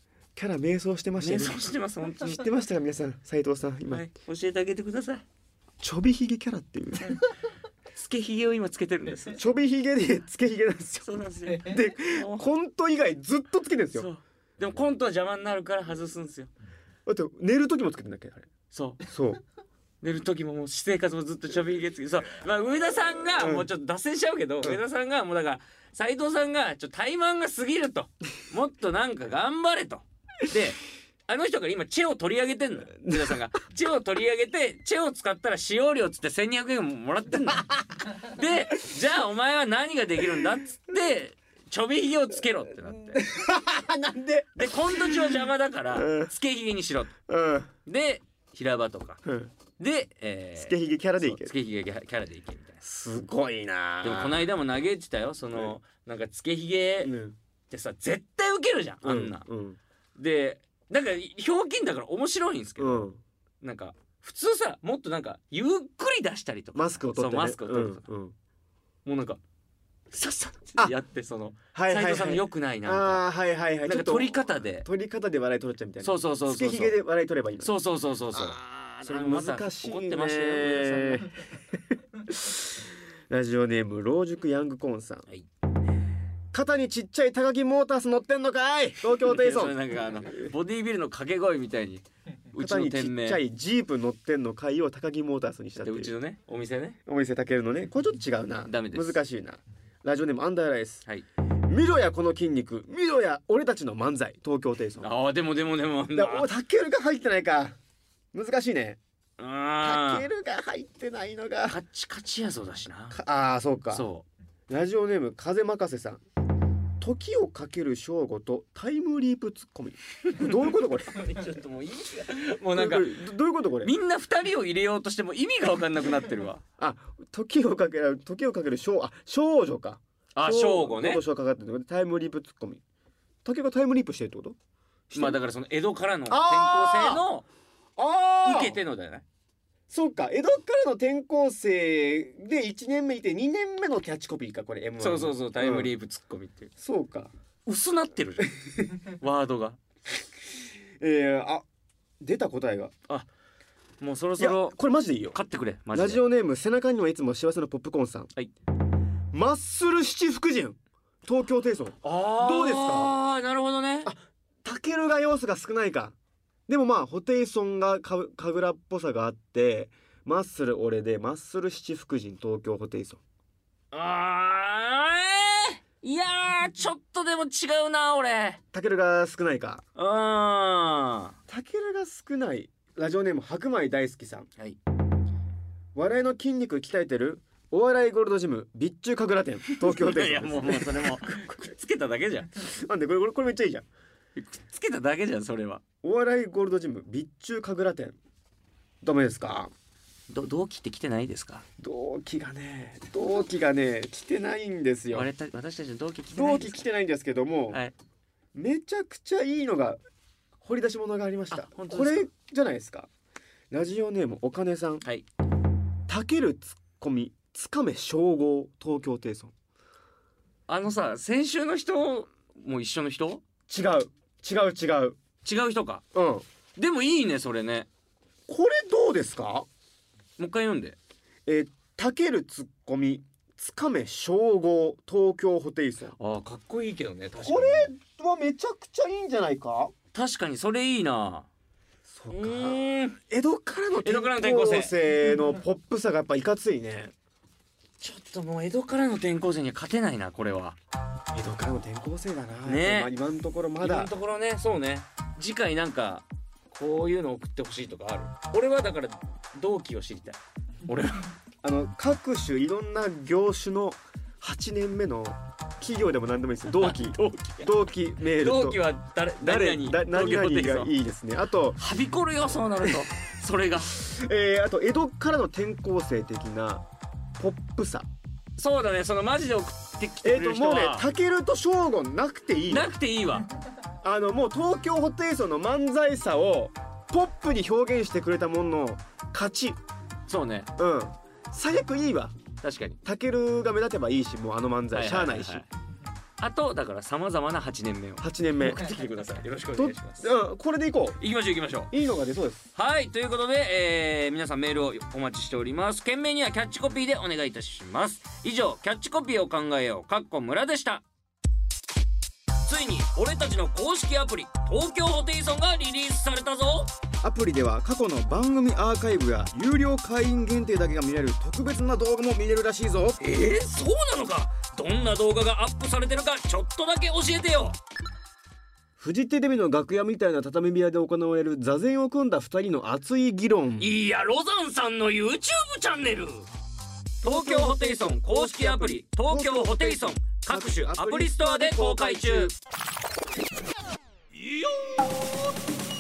キャラ迷走してました瞑よね想してます本当に知ってましたか皆さん斉藤さん今、はい教えてあげてくださいちょびひげキャラっていうつけひげを今つけてるんですちょびひげでつけひげなんですよそうなんですよでもうコント以外ずっとつけてるんですそようでもコントは邪魔になるから外すんですよだって寝る時もつけてんだっけあれそう そう寝る時ももう私生活もずっとちょびひげつけそうまあ上田さんがうんもうちょっと脱線しちゃうけど、上田さんがもうだから斉藤さんがちょっと怠慢が過ぎるともっとなんか頑張れとであの人から今チェを取り上げてんのよ上田さんがチェを取り上げてチェを使ったら使用料っつって1200円ももらってんのよでじゃあお前は何ができるんだっつってちょびひげをつけろってなってあなんででコント中は邪魔だからうんつけひげにしろとうんで平場とかうんで、えー、つけひげキャラでいけそうつるけひげキャラでいけみたいなすごいなでもこの間も嘆いてたよその、なんかつけひげっうんてさ絶対ウケるじゃんあんな、うんでなんかひょうきんだから面白いんですけうど、んなんか普通さもっとなんかゆっくり出したりとかマスクを取ってねそうマスクを取るとうんうんもうなんかさっさあってやってそのはい斎はい藤さんはのい良くないなんかあーはいはいはないんちょかっと取り方で取り方で笑い取れちゃうみたいなそうそうそうそうつけひげで笑い取ればいいのそうそうそうそうそうあーそれもまた難しいね怒ってましたよ上田さんラジオネーム老熟ヤングコーンさん、はい肩にちっちゃい高木モータース乗ってんのかい東京ホテイソそれンなんかあのボディービルの掛け声みたい に うち肩のにちっ店名ちゃいジープ乗ってんのかいを高木モータースにしたってでうちいうのねお店ねお店たけるのねこれちょっと違うなダメです難しいなラジオネームアンダーライスはい見ろやこの筋肉見ろや俺たちの漫才東京ホテイソンだかああでもでもでもらおたけるが入ってないか難しいねあたけるが入ってないのがカッチカチやぞだしなかあーそうかそラジオネーム風任せさん時をかける正吾とタイムリープツッコミこれどういうことこれうちょっともう意味がもうなんかこれどどういうことこれみんな二人を入れようとしても意味が分かんなくなってるわあ時をかける時をかける正あ少女かあ正午ねと正吾かかってるタイムリープツッコミ時がタイムリープしてるってことまあだからその江戸からの転校生あのあ受けてのだよねそうか江戸からの転校生で1年目いて2年目のキャッチコピーかこれ M そうそうそうタイムリープ、ープツッコミっていうそうか薄なってるじゃ んワードがえー、あ出た答えがもうそろいそやろこれマジでいいよ勝ってくれマジでラジオネーム背中にはいつも幸せのポップコーンさんはいマッスル七福神東京テイソンあどうですあかあなるほどねあタケルが要素が少ないかでもまあホテイソンがかぶかぐらっぽさがあってマッスル俺でマッスル七福神東京ホテイソンあーえーいやーちょっとでも違うな俺タケルが少ないかうんはタケルが少ないラジオネーム白米大好きさんい笑いの筋肉鍛えてるお笑いゴールドジム備中神楽店東京 いテイソやンですもうもうそれもくっつけただけじゃんくっなんでこれこれこれめっちゃいいじゃんつけただけじゃんそれはお笑いゴールドジム備中神楽店ダメですかど同期って来てないですか同期がね同期がね来てないんですよ我た私たちの同期来てな同いで期す来かてないんですけども、はいめちゃくちゃいいのが掘り出し物がありましたあ本当こですかれじゃないですかラジオネームお金さんはいたけるツッコミつかめ称号東京テイソンあのさ先週の人も一緒の人違う違う違う違う人かうんでもいいねそれねこれどうですかもう一回読んでえー、たけるツッコミつかめ称号東京ホテイソンあーかっこいいけどね確これはめちゃくちゃいいんじゃないか確かにそれいいなそううかーん江戸からの江戸からの転校生生のポップさがやっぱいかついねちょっともう江戸からの転校生には勝てないなこれは江戸からの転校生だなねまあ今のところま今だのところねそうね次回なんかこういうの送ってほしいとかある俺はだから同期を知りたい俺はあの各種いろんな業種の8年目の企業でも何でもいいですよ同期同期 同期メールと同期は誰誰誰にだ同何々期を持がっていくぞいいですねあと、はびこるよそうなると それがえー、あと江戸からの転校生的なポップさそうだねそのマジで送ってきてくえっ、れるとも人うねは、たけると翔吾なくていいなくていいわあのもう東京ホテイソンの漫才さをポップに表現してくれたものの勝ちそうねうん最悪いいわ確かにたけるが目立てばいいしもうあの漫才しゃあないしははははあとだからさまざまな8年目を8年目送ってきてくださいよろしくおど願いしますうんこれでいこ行きましょう行きましょうういいのが出そうですはいということで、えー皆さんメールをお待ちしております件名にはキャッチコピーでお願いいたします以上キャッチコピーを考えようかっこ村でしたついに俺たちの公式アプリ東京ホテイソンがリリースされたぞアプリでは過去の番組アーカイブや有料会員限定だけが見れる特別な動画も見れるらしいぞえー、そうなのかどんな動画がアップされてるかちょっとだけ教えてよフジテレビの楽屋みたいな畳部屋で行われる座禅を組んだ2人の熱い議論いやロザンさんの YouTube チャンネル東京ホテイソン公式アプリ東京ホテイソン各種アプリストアで公開中